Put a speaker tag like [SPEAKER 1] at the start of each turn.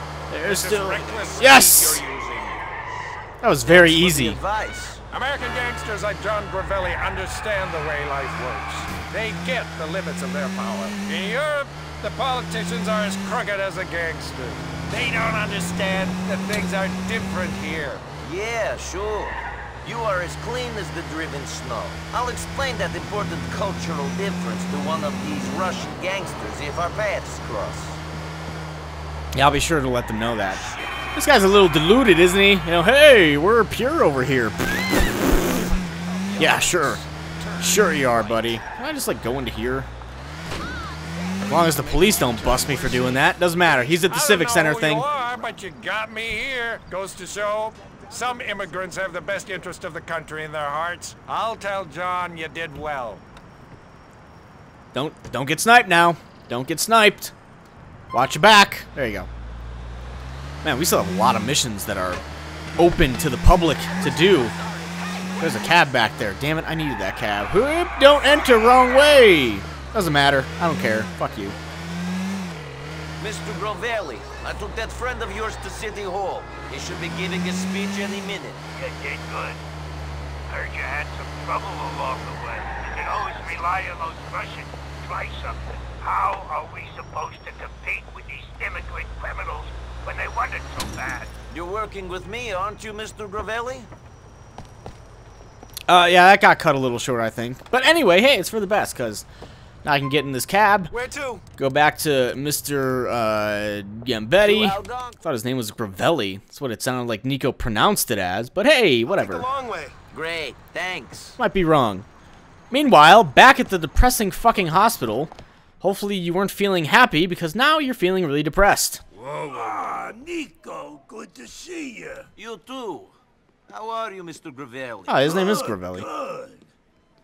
[SPEAKER 1] There's
[SPEAKER 2] This
[SPEAKER 1] still. Yes! That was very
[SPEAKER 3] Good
[SPEAKER 1] easy.
[SPEAKER 3] Advice.
[SPEAKER 2] American gangsters like Jon Gravelli understand the way life works. They get the limits of their power. In Europe, the politicians are as crooked as a gangster. They don't understand that things are different here.
[SPEAKER 3] Yeah, sure. You are as clean as the driven snow. I'll explain that important cultural difference to one of these Russian gangsters if our paths cross.
[SPEAKER 1] Yeah, I'll be sure to let them know that. This guy's a little deluded, isn't he? You know, hey, we're pure over here. Yeah, sure. Sure you are, buddy. Can I just, like, go into here? As long as the police don't bust me for doing that. Doesn't matter. He's at the Civic Center thing.
[SPEAKER 2] You are, but you got me here. Goes to show Some immigrants have the best interest of the country in their hearts. I'll tell Jon you did well.
[SPEAKER 1] Don't don't get sniped now. Don't get sniped. Watch your back. There you go. Man, we still have a lot of missions that are open to the public to do. There's a cab back there. Damn it, I needed that cab. Whoop, don't enter, wrong way. Doesn't matter. I don't care. Fuck you.
[SPEAKER 3] Mr. Grovelli, I took that friend of yours to City Hall. He should be giving a speech any minute.
[SPEAKER 4] You did good. Heard you had some trouble along the way. You can always rely on those Russians. Try something. How are we supposed to compete with these immigrant criminals when they want it so bad?
[SPEAKER 3] You're working with me, aren't you, Mr. Gravelli?
[SPEAKER 1] Uh, yeah, that got cut a little short, I think. But anyway, hey, it's for the best, because now I can get in this cab,
[SPEAKER 2] Where to?
[SPEAKER 1] go back to Mr. Uh, Gambetti.
[SPEAKER 3] To Algonquin.
[SPEAKER 1] thought his name was Gravelli. That's what it sounded like Niko pronounced it as. But hey, whatever.
[SPEAKER 5] Long way.
[SPEAKER 3] Great, thanks.
[SPEAKER 1] Might be wrong. Meanwhile, back at the depressing fucking hospital, hopefully you weren't feeling happy because now you're feeling really depressed.
[SPEAKER 4] Ah, Niko, good to see you.
[SPEAKER 3] You too. How are you, Mr. Grovelli?
[SPEAKER 1] Oh, his name is Gravelli.
[SPEAKER 4] Good.